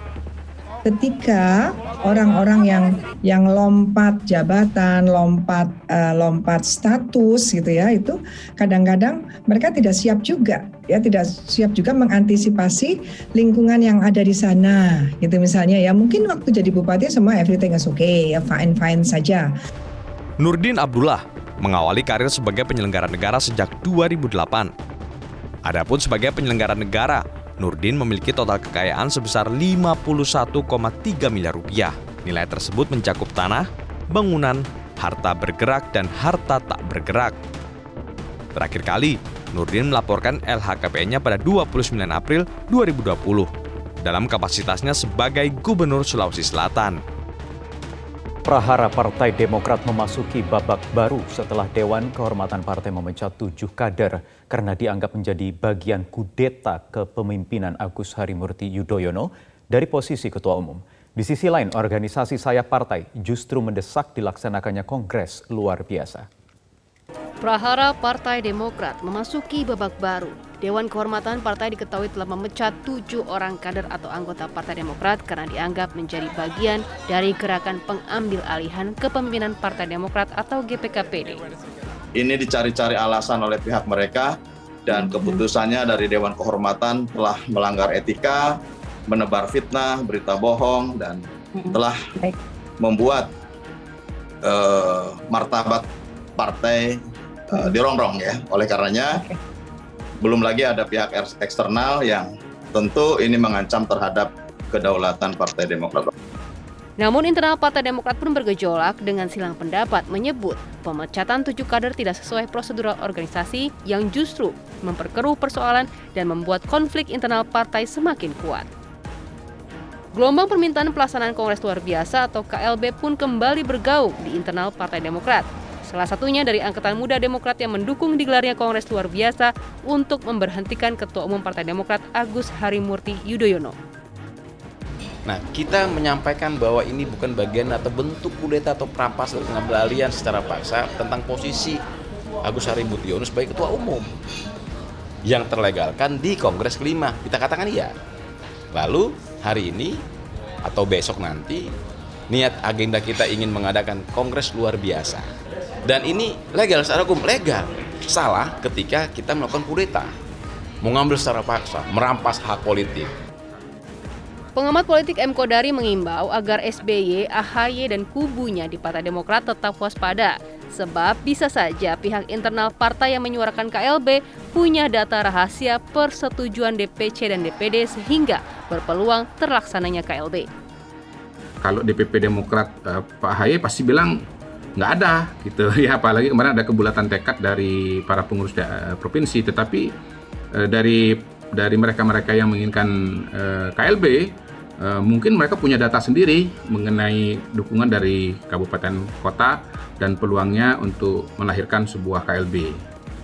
ketika orang-orang yang yang lompat jabatan, lompat uh, lompat status gitu ya, itu kadang-kadang mereka tidak siap juga ya, tidak siap juga mengantisipasi lingkungan yang ada di sana. Gitu misalnya ya, mungkin waktu jadi bupati semua everything is okay, ya fine fine saja. Nurdin Abdullah mengawali karir sebagai penyelenggara negara sejak 2008. Adapun sebagai penyelenggara negara, Nurdin memiliki total kekayaan sebesar 51,3 miliar rupiah. Nilai tersebut mencakup tanah, bangunan, harta bergerak, dan harta tak bergerak. Terakhir kali, Nurdin melaporkan LHKPN-nya pada 29 April 2020 dalam kapasitasnya sebagai Gubernur Sulawesi Selatan. Prahara Partai Demokrat memasuki babak baru setelah Dewan Kehormatan Partai memecat tujuh kader karena dianggap menjadi bagian kudeta kepemimpinan Agus Harimurti Yudhoyono dari posisi Ketua Umum. Di sisi lain, organisasi sayap partai justru mendesak dilaksanakannya kongres luar biasa. Prahara Partai Demokrat memasuki babak baru. Dewan Kehormatan Partai diketahui telah memecat tujuh orang kader atau anggota Partai Demokrat karena dianggap menjadi bagian dari gerakan pengambil alihan kepemimpinan Partai Demokrat atau GPKPD. Ini dicari-cari alasan oleh pihak mereka dan keputusannya dari Dewan Kehormatan telah melanggar etika, menebar fitnah, berita bohong, dan telah membuat uh, martabat partai uh, dirongrong ya. Oleh karenanya okay. belum lagi ada pihak eksternal yang tentu ini mengancam terhadap kedaulatan Partai Demokrat. Namun internal Partai Demokrat pun bergejolak dengan silang pendapat menyebut pemecatan tujuh kader tidak sesuai prosedural organisasi yang justru memperkeruh persoalan dan membuat konflik internal partai semakin kuat. Gelombang permintaan pelaksanaan Kongres Luar Biasa atau KLB pun kembali bergaung di internal Partai Demokrat Salah satunya dari Angkatan Muda Demokrat yang mendukung digelarnya Kongres luar biasa untuk memberhentikan Ketua Umum Partai Demokrat Agus Harimurti Yudhoyono. Nah, kita menyampaikan bahwa ini bukan bagian atau bentuk kudeta atau perampasan atau pengambil secara paksa tentang posisi Agus Harimurti Yudhoyono sebagai Ketua Umum yang terlegalkan di Kongres kelima. Kita katakan iya. Lalu hari ini atau besok nanti niat agenda kita ingin mengadakan kongres luar biasa dan ini legal secara hukum legal salah ketika kita melakukan kudeta mengambil secara paksa merampas hak politik Pengamat politik M. Kodari mengimbau agar SBY, AHY, dan kubunya di Partai Demokrat tetap waspada Sebab bisa saja pihak internal partai yang menyuarakan KLB punya data rahasia persetujuan DPC dan DPD sehingga berpeluang terlaksananya KLB. Kalau DPP Demokrat eh, Pak Haye pasti bilang nggak ada gitu ya apalagi kemarin ada kebulatan tekad dari para pengurus da- provinsi tetapi eh, dari dari mereka-mereka yang menginginkan eh, KLB eh, mungkin mereka punya data sendiri mengenai dukungan dari kabupaten kota dan peluangnya untuk melahirkan sebuah KLB.